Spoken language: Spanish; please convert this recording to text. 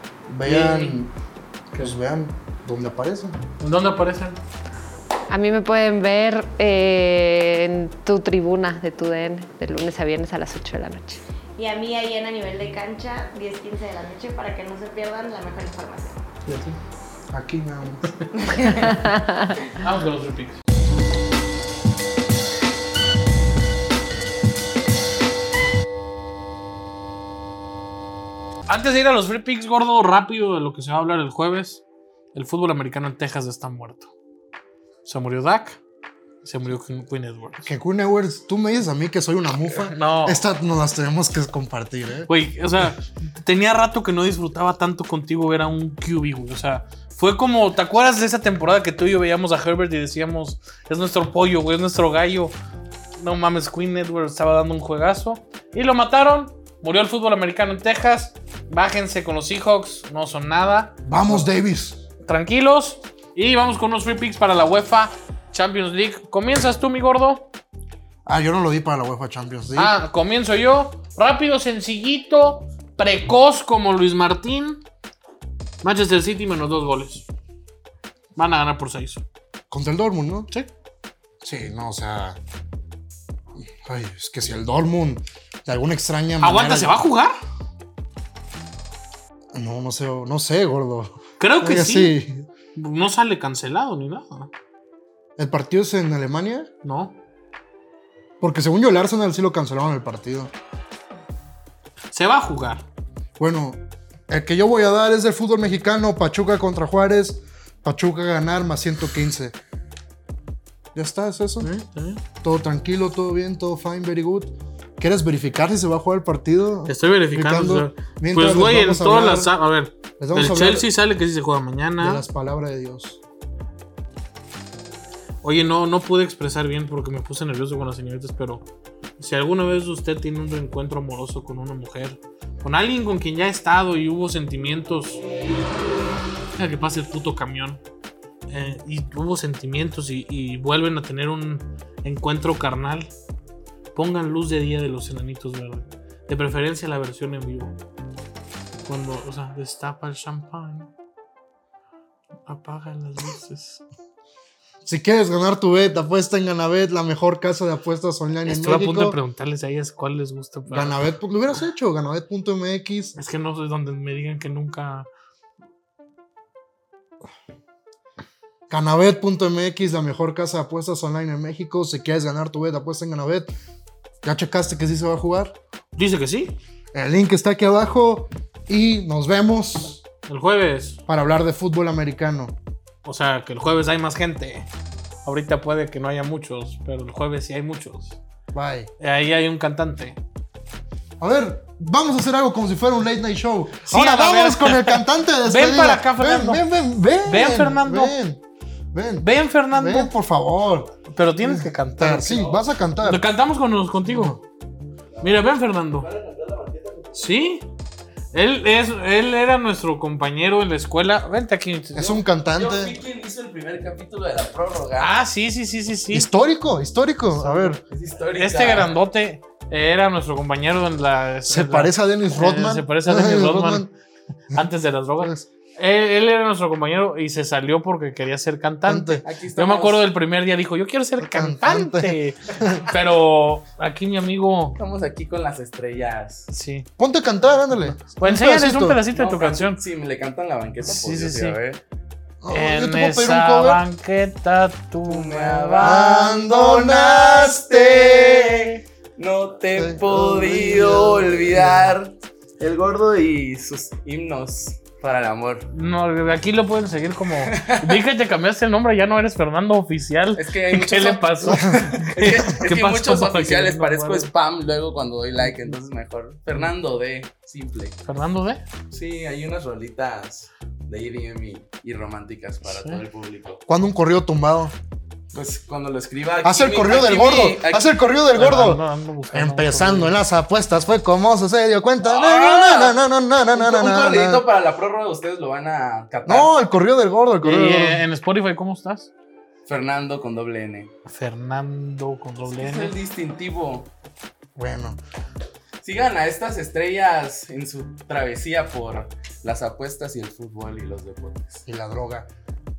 Vean, pues vean dónde aparecen. ¿En dónde aparecen? A mí me pueden ver eh, en tu tribuna de tu DN de lunes a viernes a las 8 de la noche. Y a mí ahí en a nivel de cancha, 10-15 de la noche, para que no se pierdan la mejor información. ¿Y a ti? Aquí nada más. Vamos con los three picks. Antes de ir a los free picks, gordo, rápido de lo que se va a hablar el jueves. el fútbol americano en Texas está muerto. Se murió Dak, se murió Queen Queen Edwards. Que Kun Edwards, tú me dices a mí que soy una mufa. No. Esta nos las tenemos que compartir, ¿eh? Güey, o sea, tenía rato que no disfrutaba tanto contigo ver a un QB, güey. O sea, fue como, ¿te acuerdas de esa temporada que tú y yo veíamos a Herbert y decíamos, es nuestro pollo, güey, es nuestro gallo? No mames, Queen Edward estaba dando un juegazo. Y lo mataron. Murió el fútbol americano en Texas. Bájense con los Seahawks, no son nada. Vamos, Davis. Tranquilos. Y vamos con unos free picks para la UEFA Champions League. ¿Comienzas tú, mi gordo? Ah, yo no lo di para la UEFA Champions League. Ah, comienzo yo. Rápido, sencillito, precoz como Luis Martín. Manchester City menos dos goles. Van a ganar por seis. Contra el Dortmund, ¿no? Sí. Sí, no, o sea. Ay, es que si el Dortmund de alguna extraña manera. Aguanta, ¿se va a jugar? No, no sé, no sé, gordo. Creo que Oiga, sí. No sale cancelado ni nada. ¿El partido es en Alemania? No. Porque según yo, el Arsenal sí lo cancelaron el partido. Se va a jugar. Bueno, el que yo voy a dar es del fútbol mexicano, Pachuca contra Juárez, Pachuca ganar más 115. Ya está, es eso. Todo tranquilo, todo bien, todo fine, very good. ¿Quieres verificar si se va a jugar el partido? Estoy Ricardo, verificando. o sea, mientras Pues, les güey, en vamos a todas hablar las. A ver, Les vamos el a hablar- Chelsea sale que sí se juega De mañana. las palabras de Dios. Oye, no, no pude expresar bien porque me puse nervioso con las señoritas, pero si alguna vez usted tiene un reencuentro amoroso con una mujer, con alguien con quien ya ha estado y hubo sentimientos, deja que pase el puto camión, eh, y hubo sentimientos y, y vuelven a tener un encuentro carnal, pongan luz de día de los enanitos verdes, de preferencia la versión en vivo. Cuando, o sea, destapa el champán, apaga las luces. Si quieres ganar tu bet, apuesta en Ganabet, la mejor casa de apuestas online en Estuve a punto de México. preguntarles a ellas cuál les gusta. pero- Ganabet, pues, lo hubieras hecho, ganabet.mx. Es que no sé donde me digan que nunca. Ganabet.mx, la mejor casa de apuestas online en México. Si quieres ganar tu bet, apuesta en Ganabet. ¿Ya checaste que sí se va a jugar? Dice que sí. El link está aquí abajo y nos vemos El jueves. para hablar de fútbol americano. O sea, que el jueves hay más gente. Ahorita puede que no haya muchos, pero el jueves sí hay muchos. Bye. Ahí hay un cantante. A ver, vamos a hacer algo como si fuera un late night show. Sí, Ahora a la vamos verga. con el cantante de despedida. Ven para acá, Fernando. Ven, ven, ven. Ven, Fernando. Ven, ven. Ven, Fernando. Ven, por favor. Pero tienes que cantar. Sí, ¿no? vas a Lo cantar. cantamos con nos- contigo. Mira, ven, Fernando. Sí. Él, es, él era nuestro compañero en la escuela. Vente aquí. Es un Yo fui cantante quien hizo el primer capítulo de la prórroga. Ah, sí, sí, sí, sí, sí. histórico, histórico. A ver, Es histórica. Este grandote era nuestro compañero en la. se en la- parece a Dennis eh, Rodman. se parece a Dennis Rodman. Antes de las drogas. Pues, Él, él era nuestro compañero y se salió porque quería ser cantante. cante. Aquí Yo estamos. me acuerdo del primer día, dijo, yo quiero ser cantante. Cantante. Pero aquí mi amigo. Estamos aquí con las estrellas. Sí. Ponte a cantar, ándale. Pues enséñales un pedacito. pedacito de tu No, canción. Sí, me le cantan la banqueta. Sí, por sí, Dios, sí. a ver. Oh, yo te en puedo pedir un esa cover. banqueta tú me Abandonaste. No te Te he podido olvidar. El gordo y sus himnos para el amor. No, aquí lo pueden seguir como. Dije que te cambiaste el nombre, ya no eres Fernando Oficial. Es que hay ¿Qué muchos. le pasó? Es que- es ¿Qué que pasó muchos para que oficiales no parezco guarde? spam luego cuando doy like, entonces mejor. Fernando D. Simple. ¿Fernando D? Sí, hay unas rolitas de EDM y, y románticas para Sí. todo el público. Cuando un corrido tumbado. Pues cuando lo escriba. aquí Haz el mi- corrido aquí del mi- gordo. aquí- Haz el corrido del gordo. Ando- ando buscando Empezando otro en las apuestas fue como se dio cuenta. Ah. No, no, no, no, no, Un, no, no, un no, corridito no. para la prórroga, ustedes lo van a captar. No, el corrido del gordo, el video. corrido Y, del gordo. eh, en Spotify, ¿cómo estás? Fernando con doble N. Fernando con doble Es N. el distintivo. Bueno, Sigan a estas estrellas en su travesía por las apuestas y el fútbol y los deportes. y la droga.